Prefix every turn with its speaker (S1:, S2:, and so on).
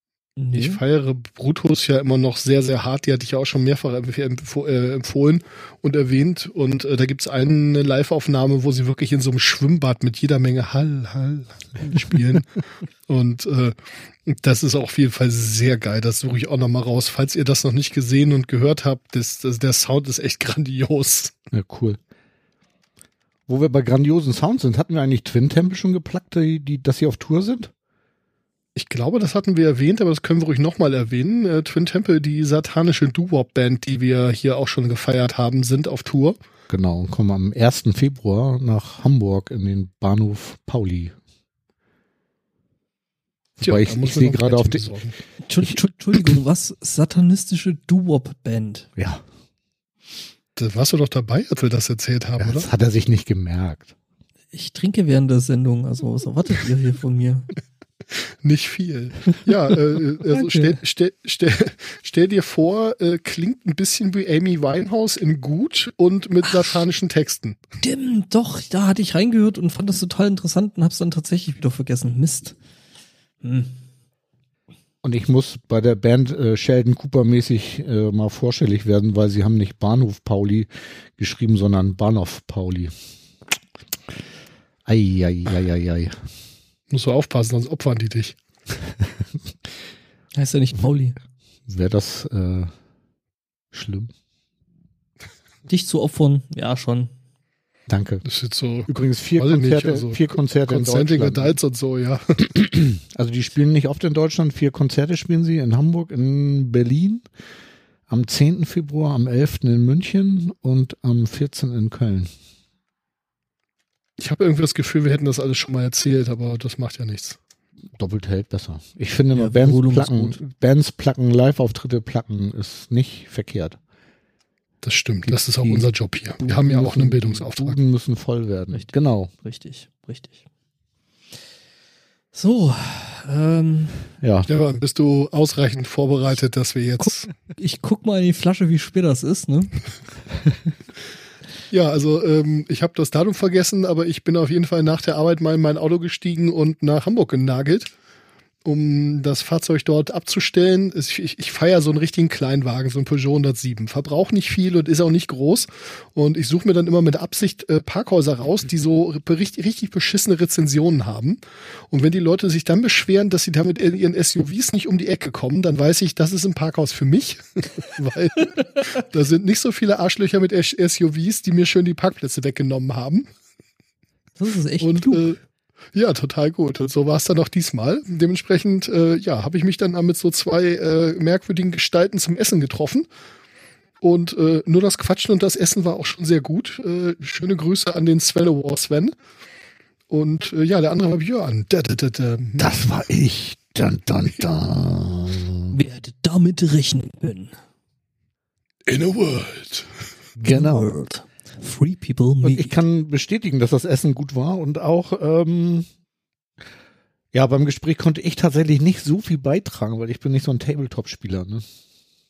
S1: Nee.
S2: Ich feiere Brutus ja immer noch sehr, sehr hart. Die hatte ich ja auch schon mehrfach äh, empfohlen und erwähnt. Und äh, da gibt's eine Live-Aufnahme, wo sie wirklich in so einem Schwimmbad mit jeder Menge Hall, Hall, Hall spielen. und äh, das ist auf jeden Fall sehr geil. Das suche ich auch noch mal raus. Falls ihr das noch nicht gesehen und gehört habt, das, das, der Sound ist echt grandios.
S3: Ja, cool. Wo wir bei grandiosen Sounds sind, hatten wir eigentlich Twin Temple schon geplackt, die, die, dass sie auf Tour sind?
S2: Ich glaube, das hatten wir erwähnt, aber das können wir ruhig nochmal erwähnen. Äh, Twin Temple, die satanische Doo-Wop-Band, die wir hier auch schon gefeiert haben, sind auf Tour.
S3: Genau, und kommen am 1. Februar nach Hamburg in den Bahnhof Pauli.
S2: Tja,
S3: ich, ich sehe gerade auf die,
S1: Entschuldigung, was? Satanistische Doo-Wop-Band.
S3: ja,
S2: Da warst du doch dabei, als wir das erzählt haben, oder?
S3: das hat er sich nicht gemerkt.
S1: Ich trinke während der Sendung, also was erwartet ihr hier von mir?
S2: Nicht viel. Ja, äh, also
S1: Danke.
S2: stell, stell, stell, stell dir vor, äh, klingt ein bisschen wie Amy Winehouse in gut und mit satanischen Texten.
S1: Stimmt, doch, da hatte ich reingehört und fand das total interessant und hab's dann tatsächlich wieder vergessen. Mist. Hm.
S3: Und ich muss bei der Band äh, Sheldon Cooper mäßig äh, mal vorstellig werden, weil sie haben nicht Bahnhof Pauli geschrieben, sondern Bahnhof Pauli. Ei, ei, ei, ei, ei.
S2: Musst du aufpassen, sonst opfern die dich.
S1: Heißt ja nicht Pauli.
S3: Wäre das äh, schlimm?
S1: Dich zu opfern, ja schon.
S3: Danke.
S2: Das ist jetzt so
S3: Übrigens vier
S2: ich nicht,
S3: Konzerte,
S2: also
S3: vier Konzerte in
S2: Consenting
S3: Deutschland.
S2: Adults und so, ja.
S3: Also die spielen nicht oft in Deutschland. Vier Konzerte spielen sie in Hamburg, in Berlin, am 10. Februar, am 11. in München und am 14. in Köln.
S2: Ich habe irgendwie das Gefühl, wir hätten das alles schon mal erzählt, aber das macht ja nichts.
S3: Doppelt hält besser. Ich finde
S1: Ja,
S3: Bands placken, Bands placken, Live-Auftritte placken ist nicht verkehrt.
S2: Das stimmt. Das ist auch
S3: Die-
S2: unser Job hier. Wir haben ja auch einen Bildungsauftrag.
S3: Buden müssen voll werden.
S1: Richtig.
S3: Genau.
S1: Richtig, richtig. So, ähm,
S3: Ja.
S2: Stefan, bist du ausreichend vorbereitet, dass wir jetzt.
S1: ich guck mal in die Flasche, wie spät das ist, ne?
S2: Ja, also ähm, ich habe das Datum vergessen, aber ich bin auf jeden Fall nach der Arbeit mal in mein Auto gestiegen und nach Hamburg genagelt, um das Fahrzeug dort abzustellen. Ich, ich, ich feiere so einen richtigen Kleinwagen, so ein Peugeot 107. Verbraucht nicht viel und ist auch nicht groß. Und ich suche mir dann immer mit Absicht äh, Parkhäuser raus, die so richtig, richtig beschissene Rezensionen haben. Und wenn die Leute sich dann beschweren, dass sie damit in ihren SUVs nicht um die Ecke kommen, dann weiß ich, das ist ein Parkhaus für mich, weil da sind nicht so viele Arschlöcher mit SUVs, die mir schön die Parkplätze weggenommen haben.
S1: Das ist echt
S2: Und
S1: klug.
S2: äh, ja, total gut. Und so war es dann auch diesmal. Dementsprechend, äh, ja, habe ich mich dann mit so zwei äh, merkwürdigen Gestalten zum Essen getroffen. Und äh, nur das Quatschen und das Essen war auch schon sehr gut. Äh, schöne Grüße an den Swallowar Sven. Und äh, ja, der andere war Björn. Da, da, da, da.
S3: Das war ich. Dun, dun, dun.
S1: Wer hätte damit rechnen können?
S2: In a world.
S3: Genau.
S1: World. Free people
S3: Und
S1: meet.
S3: ich kann bestätigen, dass das Essen gut war und auch, ähm, ja, beim Gespräch konnte ich tatsächlich nicht so viel beitragen, weil ich bin nicht so ein Tabletop-Spieler. Ne?